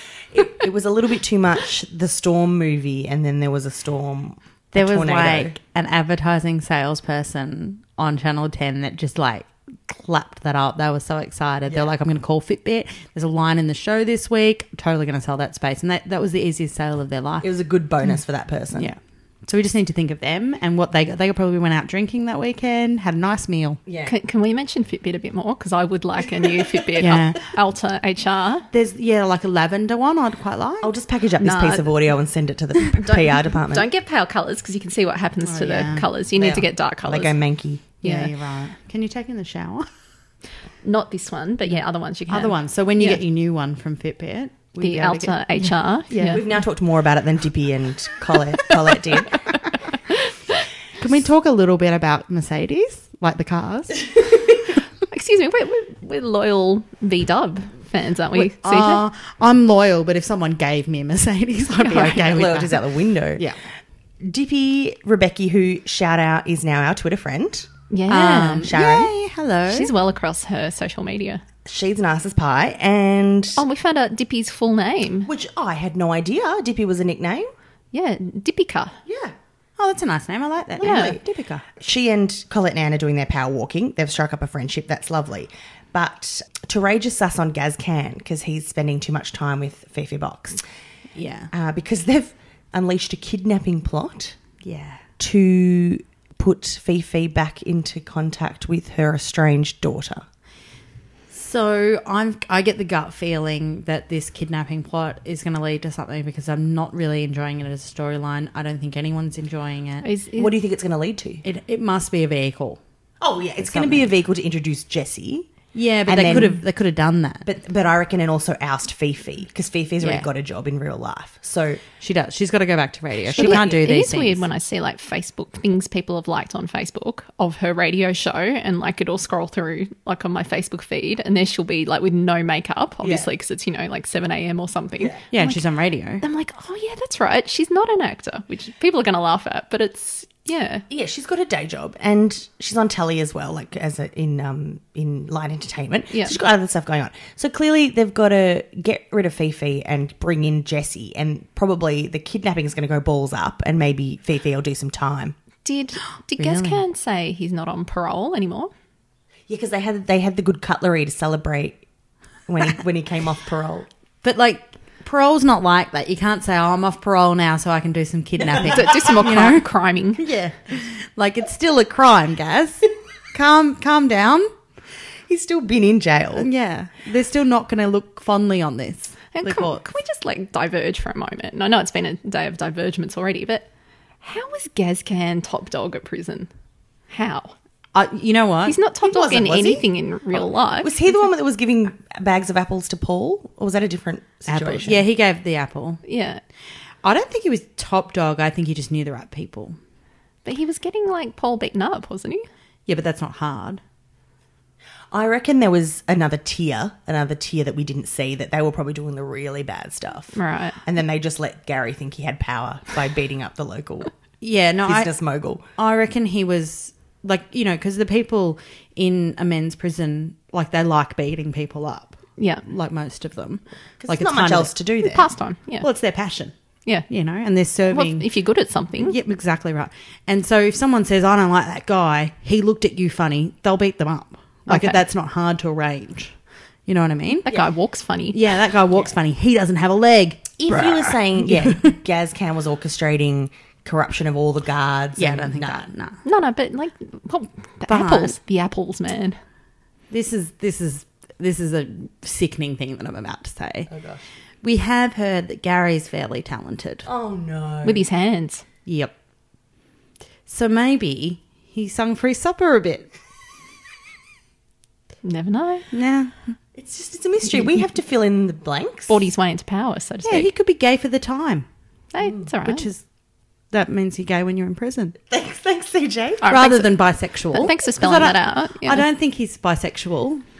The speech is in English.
It was a little bit too much the storm movie, and then there was a storm. a there was tornado. like an advertising salesperson on Channel 10 that just like clapped that up. They were so excited. They're like, I'm going to call Fitbit. There's a line in the show this week. I'm totally going to sell that space. And that, that was the easiest sale of their life. it was a good bonus for that person. Mm. yeah. So we just need to think of them and what they got. They probably went out drinking that weekend, had a nice meal. yeah. Can, can we mention Fitbit a bit more? Because I would like a new Fitbit Yeah. Ultra HR. There's, yeah, like a lavender one I'd quite like. I'll just package up this Nah. piece of audio and send it to the p- PR department. Don't get pale colours because you can see what happens to Oh, yeah. the colours. You need to get dark colours. They go manky. yeah, yeah. you're right. Can you take in the shower? Not this one, but yeah, other ones you can. Other ones. So when you Yeah. get your new one from Fitbit, we'll be The able to Ultra HR. Yeah. We've now talked more about it than Dippy and Colette, Colette did. get- Can we talk a little bit about Mercedes, like the cars? Excuse me, we're, we're, we're loyal V Dub fans, aren't we? Susan? Uh, I'm loyal, but if someone gave me a Mercedes, I'd be okay with Loyalty's that. out the window. Yeah. Dippy Rebecca, who shout out is now our Twitter friend. yeah. Um, Sharon. Yay, hello. She's well across her social media. She's nice as pie, and Oh, we found out Dippy's full name. which I had no idea. Dippy was a nickname. Yeah, Dippika. Yeah. oh, that's a nice name. I like that. Yeah. name. Deepika. She and Colette and Anne are doing their power walking. They've struck up a friendship. That's lovely. But Taraja's sus on Gaz Can because he's spending too much time with Fifi Box Yeah. uh, because they've unleashed a kidnapping plot yeah. to put Fifi back into contact with her estranged daughter. So I'm. I get the gut feeling that this kidnapping plot is going to lead to something because I'm not really enjoying it as a storyline. I don't think anyone's enjoying it. Is, is, What do you think it's going to lead to? It it must be a vehicle. Oh yeah, it's going to be a vehicle to introduce Jesse Yeah, but And they then- could have they could have done that. But But but I reckon and also oust Fifi because Fifi's Yeah. already got a job in real life. So she does. She's got to go back to radio. She But can't do it- these It is things. weird when I see like Facebook things people have liked on Facebook of her radio show, and like it'll scroll through like on my Facebook feed, and there she'll be like with no makeup, obviously, because it's you know like seven a.m. or something. yeah, and she's on radio. I'm like, oh yeah, that's right. She's not an actor, which people are going to laugh at, but it's yeah. yeah, she's got a day job and she's on telly as well, like as a, in um in light entertainment. Yeah. so she's got other stuff going on. So clearly they've got to get rid of Fifi and bring in Jesse, and probably the kidnapping is going to go balls up, and maybe Fifi will do some time. Did did Gascan say he's not on parole anymore? Yeah, because they had they had the good cutlery to celebrate when he, when he came off parole. But like parole's not like that. You can't say, "Oh, I'm off parole now, so I can do some kidnapping." Do, do some more cri- criming. yeah, like it's still a crime, Gaz. calm, calm down. He's still been in jail. Yeah, they're still not going to look fondly on this. And the can, courts. can we just like diverge for a moment? And I know it's been a day of divergements already, but how was Gazcan top dog at prison? How? Uh, you know what? He's not top dog wasn't, in was he? anything in real life. Was he the one that was giving bags of apples to Paul, or was that a different Apple. situation? Yeah, he gave the apple. yeah. I don't think he was top dog. I think he just knew the right people. But he was getting like Paul beaten up, wasn't he? Yeah, but that's not hard. I reckon there was another tier, another tier that we didn't see that they were probably doing the really bad stuff. Right. And then they just let Gary think he had power by beating up the local Yeah, no, I, business mogul. I reckon he was like you know because the people in a men's prison like they like beating people up, Yeah. like most of them. Because Like there's not much kind of- else to do there. Passed on. Yeah. Well, it's their passion, yeah. you know, and they're Well, serving. if you're good at something, Yep, exactly right. And so if someone says, "I don't like that guy," he looked at you funny, they'll beat them up. Like Okay. that's not hard to arrange. You know what I mean? that guy walks funny. Yeah, that guy walks funny. He doesn't have a leg. If you were saying, yeah, Gazcan was orchestrating corruption of all the guards. Yeah, I and- don't think nah. that. Nah. No, no, but like, well, the But- apples, the apples, man. This is this is this is a sickening thing that I'm about to say. Oh gosh. We have heard that Gary's fairly talented. Oh, no. with his hands. Yep. So maybe he sung free supper a bit. Never know. Nah. It's just, it's a mystery. We have to fill in the blanks. Bought his way into power, so to Yeah, he speak. could be gay for the time, Hey, it's all right. which is that means you're gay when you're in prison. Thanks, thanks, CJ. All right, rather thanks- than bisexual. Th- thanks for 'Cause I spelling don't- that out, yeah. I don't think he's bisexual.